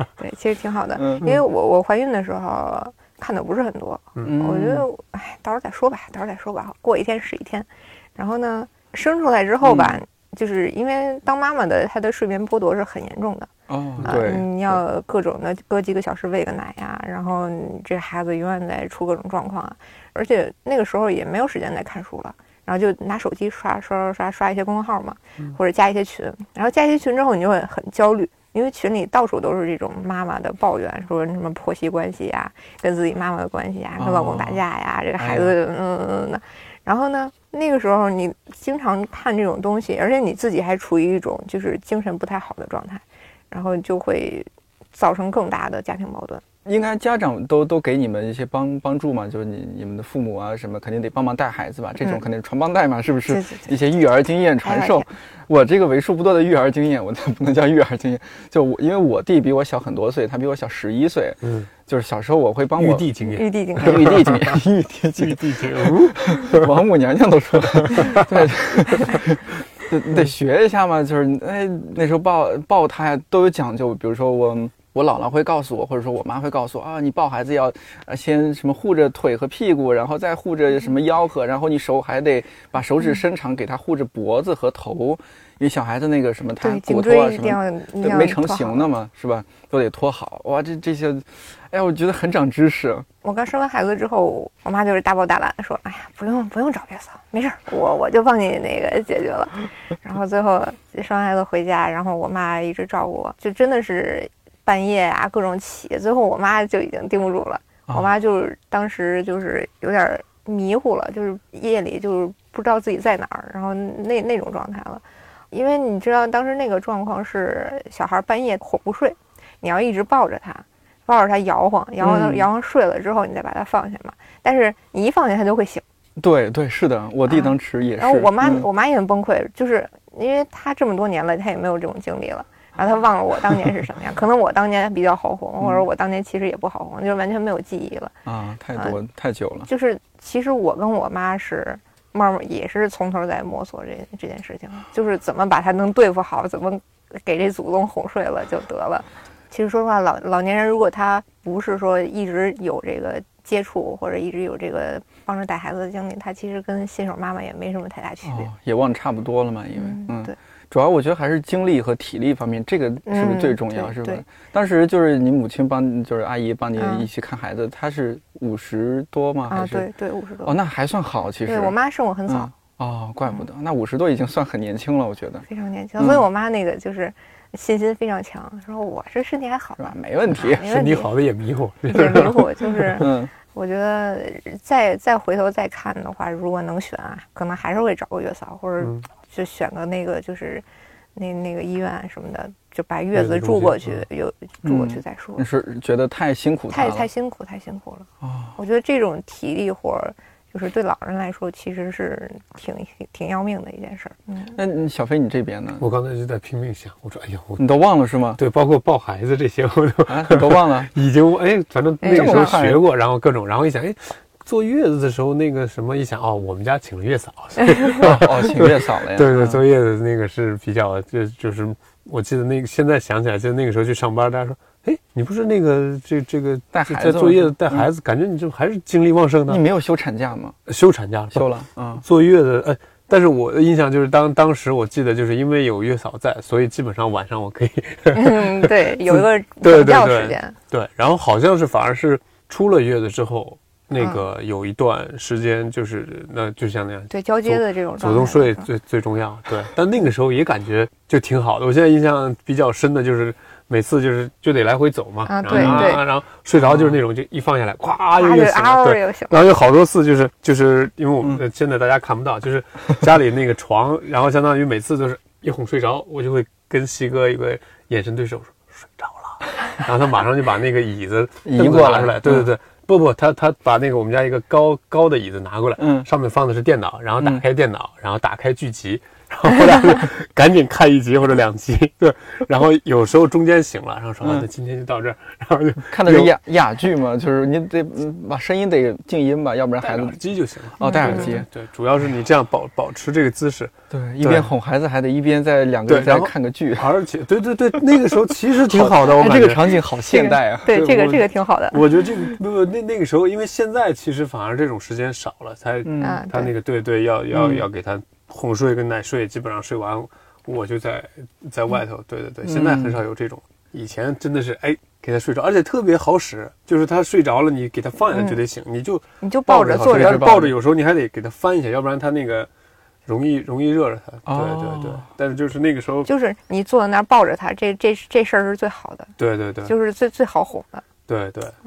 对，其实挺好的，嗯因为我我怀孕的时候看的不是很多，嗯，我觉得，哎，到时候再说吧，到时候再说吧，过一天是一天。然后呢，生出来之后吧，嗯就是因为当妈妈的，她的睡眠剥夺是很严重的哦，啊，对，你要各种的隔几个小时喂个奶呀、然后你这孩子永远在出各种状况啊，而且那个时候也没有时间再看书了。然后就拿手机刷刷刷刷刷一些公众号嘛，嗯或者加一些群，然后加一些群之后，你就会很焦虑，因为群里到处都是这种妈妈的抱怨，说什么婆媳关系呀、跟自己妈妈的关系呀、跟老公打架呀，这个哎孩子嗯嗯嗯的。然后呢，那个时候你经常看这种东西，而且你自己还处于一种就是精神不太好的状态，然后就会造成更大的家庭矛盾。应该家长都都给你们一些帮帮助嘛，就是你你们的父母啊什么，肯定得帮忙带孩子吧，这种嗯肯定是传帮带嘛，是不是对对？对一些育儿经验传授哎，我这个为数不多的育儿经验，我这不能叫育儿经验，就我因为我弟比我小很多岁，他比我小十一岁，嗯，就是小时候我会帮玉我帝经验，玉帝警察，玉帝经验，玉帝经玉验，帝经 验，王母娘娘都说了，对，得得学一下嘛，就是哎那时候抱抱他呀都有讲究，比如说我我姥姥会告诉我，或者说我妈会告诉我啊，你抱孩子要呃先什么护着腿和屁股，然后再护着什么腰和，然后你手还得把手指伸长给他护着脖子和头，因为小孩子那个什么他对骨颈头啊椎一什定么要一定对要没成做好型的嘛，是吧？都得拖好哇，这这些，哎呀，我觉得很长知识。啊我刚生完孩子之后，我妈就是大包大揽的说：“哎呀，不用不用找月嫂，没事儿，我我就帮你那个解决了。”然后最后生完孩子回家，然后我妈一直照顾我，就真的是半夜啊各种起，最后我妈就已经盯不住了。我妈就是当时就是有点儿迷糊了，就是夜里就是不知道自己在哪儿，然后那那种状态了。因为你知道当时那个状况是小孩半夜哄不睡，你要一直抱着他，抱着他摇晃，摇晃到嗯摇晃睡了之后，你再把他放下嘛。但是你一放下他就会醒，对对，是的，我弟当时也是。啊然后我妈嗯我妈也很崩溃，就是因为她这么多年了，她也没有这种经历了。然后她忘了我当年是什么样，可能我当年比较好哄，或嗯者我当年其实也不好哄，就是完全没有记忆了。啊，太多、太久了。就是其实我跟我妈是慢慢也是从头在摸索这这件事情，就是怎么把它能对付好，怎么给这祖宗哄睡了就得了。其实说实话，老老年人如果他不是说一直有这个接触或者一直有这个帮着带孩子的经历，他其实跟新手妈妈也没什么太大区别哦。，也忘差不多了嘛，因为嗯，对，主要我觉得还是精力和体力方面，这个是不是嗯最重要？对是吧对？当时就是你母亲帮，就是阿姨帮你嗯一起看孩子，她是五十多吗？还啊，是对？对，五十多，哦，那还算好，其实。对我妈生我很早嗯，哦，怪不得，那五十多已经算很年轻了，我觉得非常年轻，嗯所以我妈那个就是信心非常强，说我这身体还好是吧吧？，没问题啊。没身问体题， 好的也迷糊，也迷糊，就是嗯，我觉得再再回头再看的话，如果能选啊，可能还是会找个月嫂，或者嗯就选个那个就是那那个医院什么的，就把月月子子中住心嗯过去，有住过去再说你。是觉得太辛苦她太了，太辛苦，太辛苦了。哦我觉得这种体力活儿，就是对老人来说，其实是挺挺挺要命的一件事儿。嗯，那你小飞你这边呢？我刚才就在拼命想，我说哎呀，我你都忘了是吗？对，包括抱孩子这些， 我都。啊，你都忘了 已经哎，反正那哎个时这候么快学过，然后各种，然后一想哎。坐月子的时候，那个什么一想哦，我们家请了月 嫂，所以哦，请月嫂了呀。对对，嗯坐月子那个是比较，就就是我记得那个，现在想起来，就那个时候去上班，大家说，哎，你不是那个这这个带这孩在子坐吗月子带孩子，感觉你这还是精力旺盛你的，没有休产假吗？ 休产假了，休了，嗯。坐月子，呃，但是我的印象就是当当时我记得就是因为有月嫂在，所以基本上晚上我可以 嗯对，有一个对对整觉对时间，对，然后好像是反而是出了月子之后，嗯那个有一段时间就是那就像那样，对交接的这种主状动态税嗯最最重要，对。但那个时候也感觉就挺好的。我现在印象比较深的就是每次就是就得来回走嘛，啊然后对对啊然后睡着就是那种就一放下来，咵啊就就就是醒嗷了，嗷对。就行。然后有好多次就是就是因为我们现在大家看不嗯到，就是家里那个 床，然后相当于每次就是一哄睡着，我就会跟西哥一个眼神对视，我说睡着 了，然后他马上就把那个椅子移凳子过拿来嗯出来，对对对，不不，他他把那个我们家一个高高的椅子拿过来，嗯上面放的是电脑，然后打嗯开电脑，然后打开剧集，然后回来就赶紧看一集或者两集，对，然后有时候中间醒了，然后说啊嗯那今天就到这儿，然后就看的是有哑哑剧嘛，就是你得嗯把声音得静音吧，要不然戴孩着子耳机就行了。哦戴耳嗯对机，对，主要是你这样保保持这个姿势，对，一对边哄孩子还得一边在两个人对然在后看个剧，而且对对对，那个时候其实挺好的，我哎感觉这个场景好现代啊，对，对这个我这个挺好的。我觉得这个不不那那个时候，因为现在其实反而这种时间少了，才嗯啊，他那对个对对要要嗯要给他哄睡跟奶睡，基本上睡完我就在在外头，对对对，现在很少有这种，以前真的是哎给他睡着，而且特别好使，就是他睡着了，你给他放下来就得醒，你就你就抱着好坐着但是是吧抱着有时候你还得给他翻一下，要不然他那个容易容易热着他，对哦对对，但是就是那个时候，就是你坐在那儿抱着他，这这这事儿是最好的，对对对就是最最好哄的，对对。